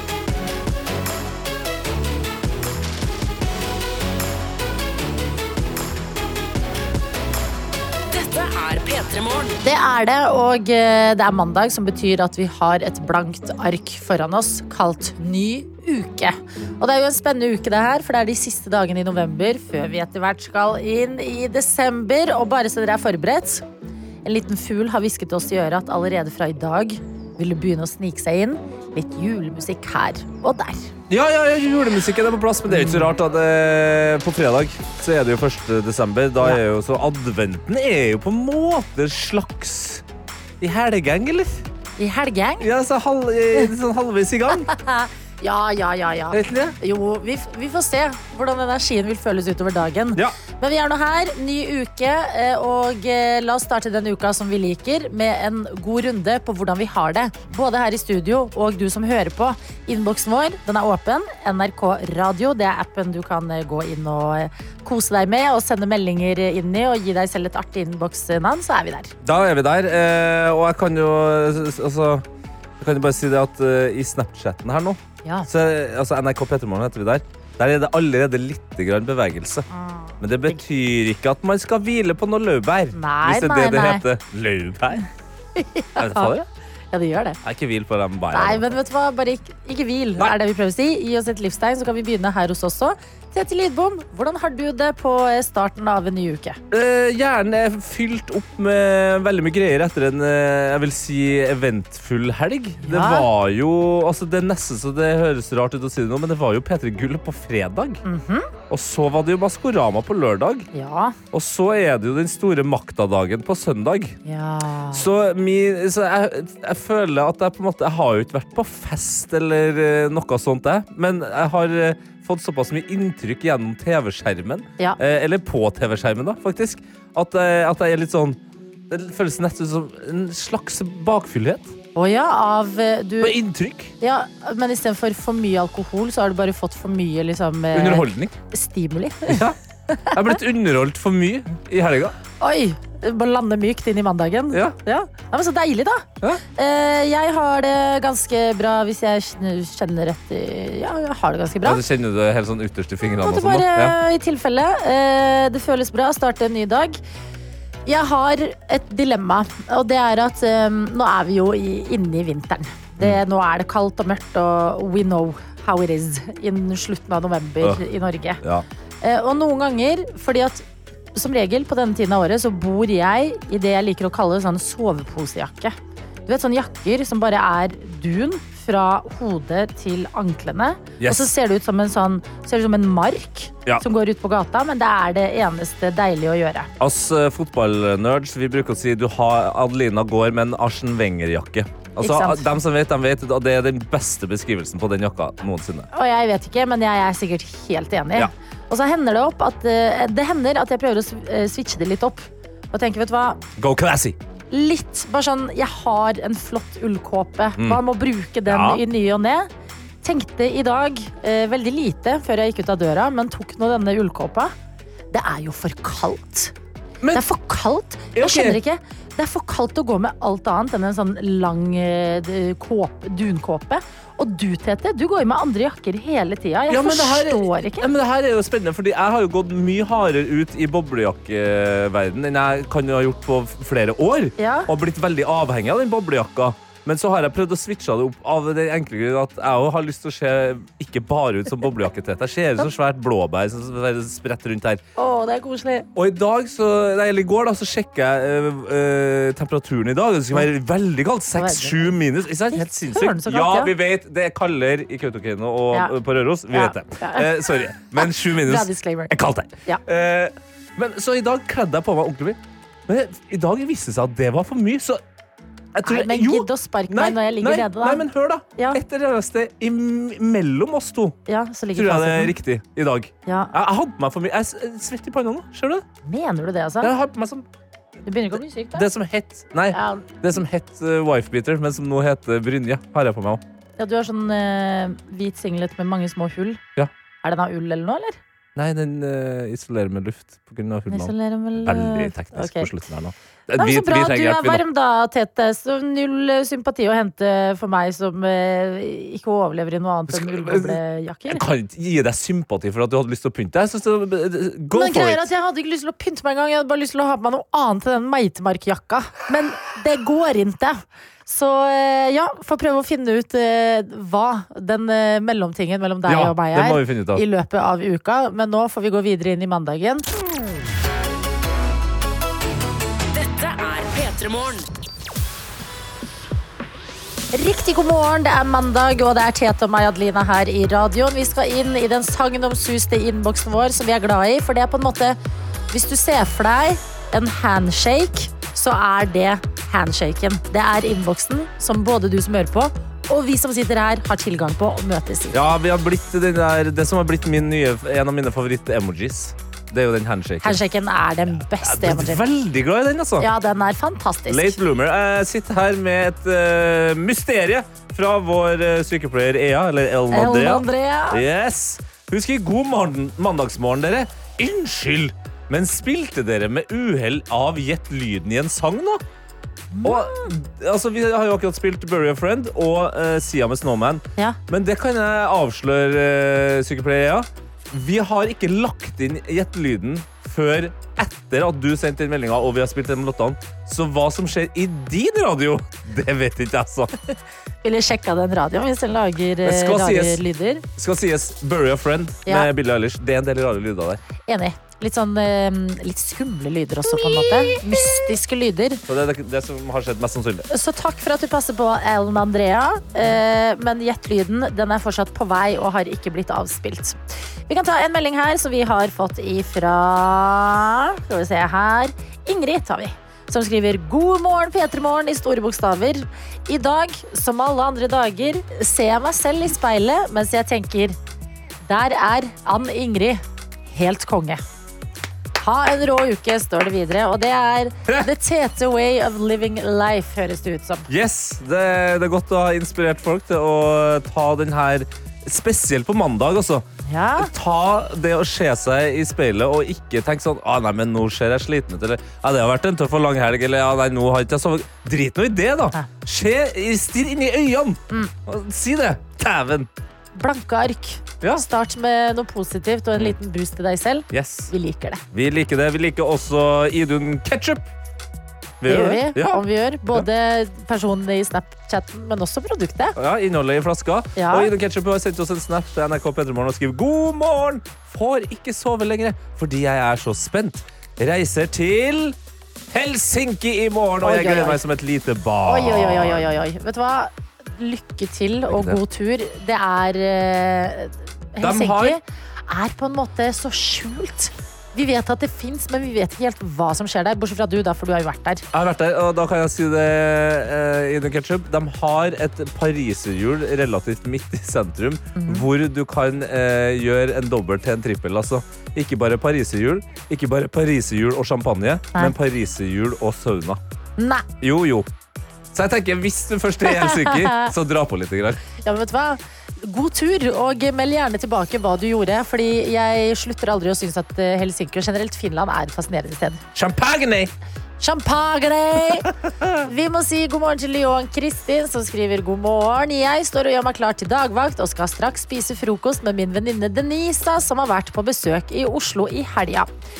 Dette er P3 Morgen. Det er det, og eh, det er mandag, som betyr at vi har et blankt ark foran oss, kalt ny uke. Og det er jo en spennende uke, det her, for det er de siste dagene i november før vi etter hvert skal inn i desember. Og bare så dere er forberedt, en liten fugl har hvisket oss i øret at allerede fra i dag vil det begynne å snike seg inn litt julemusikk her og der. Ja, ja, ja, julemusikken er på plass, men det er jo ikke så rart at eh, på fredag så er det jo 1. desember. Da er jo så adventen er jo på en måte en slags i helgeng, eller? I helgeng? Ja, så halv, eh, sånn halvveis i gang. Er Ja, ja, ja, ja. det ikke det? Jo, vi, f- vi får se hvordan energien vil føles utover dagen. Ja. Men vi er nå her, ny uke, eh, og eh, la oss starte den uka som vi liker, med en god runde på hvordan vi har det. Både her i studio og du som hører på. Innboksen vår den er åpen. NRK Radio det er appen du kan eh, gå inn og eh, kose deg med og sende meldinger eh, inn i, og gi deg selv et artig innboksnavn, så er vi der. Da er vi der, eh, og jeg kan jo altså, Jeg kan jo bare si det at eh, i Snapchatten her nå, Ja. så, altså NRK Petermorgen heter vi der, der er det allerede litt grann bevegelse. Ah. Men det betyr ikke at man skal hvile på noe laurbær. Nei, hvis det er nei, det det nei. heter. Laurbær? Er det for det? Ja, det gjør det. Jeg er ikke hvil på den Nei, bæren. men vet du hva? Bare ikke, ikke hvil, Nei. er det vi prøver å si. Gi oss et livstegn, så kan vi begynne her hos oss også. Tete Lidbom, hvordan har du det på eh, starten av en ny uke? Eh, Hjernen er fylt opp med veldig mye greier etter en eh, jeg vil si, eventfull helg. Det Ja. var jo altså Det er nesten så det høres rart ut å si det nå, men det var jo P3 Gull på fredag. Mhm. Og så var det jo Maskorama på lørdag. Ja. Og så er det jo den store maktadagen på søndag. ja. Så, min, så jeg, jeg føler at jeg på en måte Jeg har jo ikke vært på fest eller eh, noe sånt, jeg. Men jeg har eh, fått såpass mye inntrykk gjennom TV-skjermen. Ja. Eh, eller på TV-skjermen, da, faktisk. At, eh, at jeg er litt sånn Det føles nesten som en slags bakfyllhet. Å ja, av eh, du Med inntrykk. ja, Men istedenfor for mye alkohol, så har du bare fått for mye liksom eh, Underholdning. stimuli. Ja. Jeg har blitt underholdt for mye i helga. Oi! Bare lande mykt inn i mandagen. Ja. Ja, men Så deilig, da. Ja. Eh, jeg har det ganske bra hvis jeg kjenner- kjenner rett i Ja, jeg har det ganske bra. Ja, du kjenner det helt sånn ytterst i fingrene. Og Måtte sånn, da. bare ja. i tilfelle. eh, Det føles bra å starte en ny dag. Jeg har et dilemma, og det er at eh, nå er vi jo i, inne i vinteren. Det, Mm. Nå er det kaldt og mørkt, og we know how it is innen slutten av november Ja. i Norge. Ja. Eh, Og noen ganger, fordi at som regel på denne tiden av året så bor jeg i det jeg liker å kalle sånn soveposejakke. Du vet sånne jakker som bare er dun fra hodet til anklene. Yes. Og så ser det ut som en, sånn, ser det ut som en mark Ja. som går ut på gata, men det er det eneste deilige å gjøre. Oss eh, fotballnerds vi bruker å si du har Adelina går med en Arsen Wenger-jakke. Altså, Ikke sant? dem som vet, dem vet, og Det er den beste beskrivelsen på den jakka noensinne. Og jeg vet ikke, men jeg er sikkert helt enig. Ja. Og så hender det opp at eh, det hender at jeg prøver å sv- eh, switche det litt opp. Og tenker, vet du hva, Go classy! litt bare sånn Jeg har en flott ullkåpe. Hva med å bruke den Mm. Ja. i ny og ne? Tenkte i dag eh, veldig lite før jeg gikk ut av døra, men tok nå denne ullkåpa. Det er jo for kaldt. Men- det er for kaldt. Jeg Ja, ok. skjønner ikke. Det er for kaldt å gå med alt annet enn en sånn lang eh, d- kåp, dunkåpe. Og du, Tete, du går jo med andre jakker hele tida. Jeg Ja, men det her- forstår Ja, ikke. men det her er jo spennende, fordi Jeg har jo gått mye hardere ut i boblejakkeverden enn jeg kan jo ha gjort på f- flere år. Ja. Og blitt veldig avhengig av den boblejakka. Men så har jeg prøvd å switche det opp av den enkle grunn at jeg også har lyst til å se ikke bare ut som boblejakketett. Jeg ser ut som svært blåbær som spretter rundt her. Å, det er koselig. Og i dag, så, nei, eller i går da, så sjekket jeg eh, eh, temperaturen i dag. Det skulle være veldig kaldt. 6-7 minus. Ikke sant? Helt Søren, sinnssykt. så kaldt, Ja, ja. vi vet det er kaldere i Kautokeino og Ja. eh, på Røros. Vi Ja. vet det. Ja. Eh, sorry. Men 7 minus Bra disclaimer. er kaldt her. Ja. Eh, men, så i dag kledde jeg på meg ordentlig mye. Men i dag viste det seg at det var for mye, så jeg tror Nei, men Jo. gidd å sparke meg når jeg ligger nei, nede, da. Nei, men hør, da. Ja. Et eller annet sted im- mellom oss to ja, så ligger tror jeg det er fasiten. riktig i dag. Ja. Jeg, jeg hadde på meg for mye. Jeg s- jeg svetter i panna nå. Ser du det? Mener du det, altså? Jeg har på meg sånn Du begynner ikke å bli syk, da? Det som het Nei, ja, det som het eh, Wifebeater, men som nå heter Brynje, har jeg på meg òg. ja, du har sånn eh, hvit singlet med mange små hull. Ja. Er den av ull eller noe, eller? Nei, den eh, isolerer med luft pga. hullene. Isolerer vel eh, Veldig teknisk ok. på slutten her nå. Vi, Nei, men så bra vi at du trenger er hjelp, vi nå. varm da, Tete. Så null eh, sympati å hente for meg som eh, ikke overlever i noe annet enn Skal- ullboblejakker. Jeg kan ikke gi deg sympati for at du hadde lyst til å pynte deg. Jeg synes det- Go Men for greier it! at Jeg hadde ikke lyst til å pynte meg engang. Jeg hadde bare lyst til å ha på meg noe annet enn den meitemarkjakka. Men det går ikke. Så eh, ja, får prøve å finne ut eh, hva den eh, mellomtingen mellom deg Ja, og meg det må vi er. finne ut av. I løpet av uka, men nå får vi gå videre inn i mandagen. Dette er P3 Morgen. Riktig god morgen, det er mandag, og det er Tete og meg, Adelina, her i radioen. Vi skal inn i den sagnomsuste innboksen vår som vi er glad i, for det er på en måte Hvis du ser for deg en handshake, så er det handshaken. Det er innboksen som både du som hører på, og vi som sitter her, har tilgang på og møtes i. Ja, vi har blitt den der, det som har blitt min nye, en av mine favoritt-emojis. Det er jo den handshaken. Handshaken er den beste Jeg er emojien. veldig glad i den, altså. Ja, den er Late fantastisk. bloomer. Jeg sitter her med et eh, mysterie fra vår eh, sykepleier Ea, eller Ellen Ellen Andrea. Andrea. Yes. Husk i god morgen, mandagsmorgen, dere. Unnskyld, men spilte dere med uhell av Gjett lyden i en sang nå? Og, altså, vi har jo akkurat spilt Bury a Friend og eh, Sia med Snowman. Ja. Men det kan jeg avsløre, eh, sykepleier Ea. Vi har ikke lagt inn Gjett lyden før etter at du sendte inn meldinga og vi har spilt den låtene. Så hva som skjer i din radio, det vet ikke jeg, så. Ville sjekka den radioen hvis den lager eh, skal rare sies. lyder. Skal sies Bury a Friend Ja. med Billie Eilish. Det er en del rare lyder der. Enig. Litt sånn eh, litt skumle lyder også, på en måte. Mystiske lyder. Så det er det- det som har skjedd mest sannsynlig. Så takk for at du passer på, Ellen Andrea. Eh, men gjettlyden den er fortsatt på vei og har ikke blitt avspilt. Vi kan ta en melding her som vi har fått ifra Skal vi se her. Ingrid tar vi. Som skriver 'God morgen, P3morgen' i store bokstaver. I dag, som alle andre dager, ser jeg meg selv i speilet mens jeg tenker 'Der er Ann Ingrid helt konge'. Ha en rå uke, står det videre. Og det er The Tete Way of Living Life, høres det ut som. Yes, det, det er godt å ha inspirert folk til å ta den her Spesielt på mandag, altså. Ja. Ta det å se seg i speilet og ikke tenke sånn ah, nei, men nå ser jeg sliten ut, eller ja, det har vært en tøff og lang helg, eller ja, nei, nå har ikke jeg sovet. Drit nå i det, da. Ja. Se, stirr inn i øynene. Mm. Og Si det. Dæven. Blanke ark. Ja. Start med noe positivt og en liten boost til deg selv. Yes. Vi liker det. Vi liker det. Vi liker også Idun Ketchup. Vi Det gjør gjør vi. Ja. Om vi gjør. Både personene i Snapchatten, men også produktet. Ja, innholdet i flaska. Ja. Og Ida Ketchup har sendt oss en snap til NRK Petremorgen og skriver God morgen! Får ikke sove lenger fordi jeg er så spent. Reiser til Helsinki i morgen, og Oi, jeg oi, gleder oi. meg som et lite Oi, barn. oi, oi, oi, oi, oi. Vet du hva? Lykke til og det. god tur. Det er eh, Helsinki har- er på en måte så skjult. Vi vet at det fins, men vi vet ikke helt hva som skjer der. Bortsett fra du, da, for du har jo vært der. Jeg har vært der, og da kan jeg si det, eh, Ida Ketchup. De har et pariserhjul relativt midt i sentrum, Mhm. hvor du kan eh, gjøre en dobbel til en trippel. Altså. Ikke bare pariserhjul, ikke bare pariserhjul og champagne, Nei. men pariserhjul og sauna. Nei. Jo, jo. Så jeg tenker, hvis du først er i Helsinki, så dra på litt. Grann. Ja, men vet du hva? God tur, og meld gjerne tilbake hva du gjorde. Fordi jeg slutter aldri å synes at eh, Helsinki og generelt Finland er et fascinerende sted. Champagne! Champagne! Vi må si god morgen til Leon Kristin, som skriver god morgen. Jeg står og gjør meg klar til dagvakt og skal straks spise frokost med min venninne Denisa, som har vært på besøk i Oslo i helga.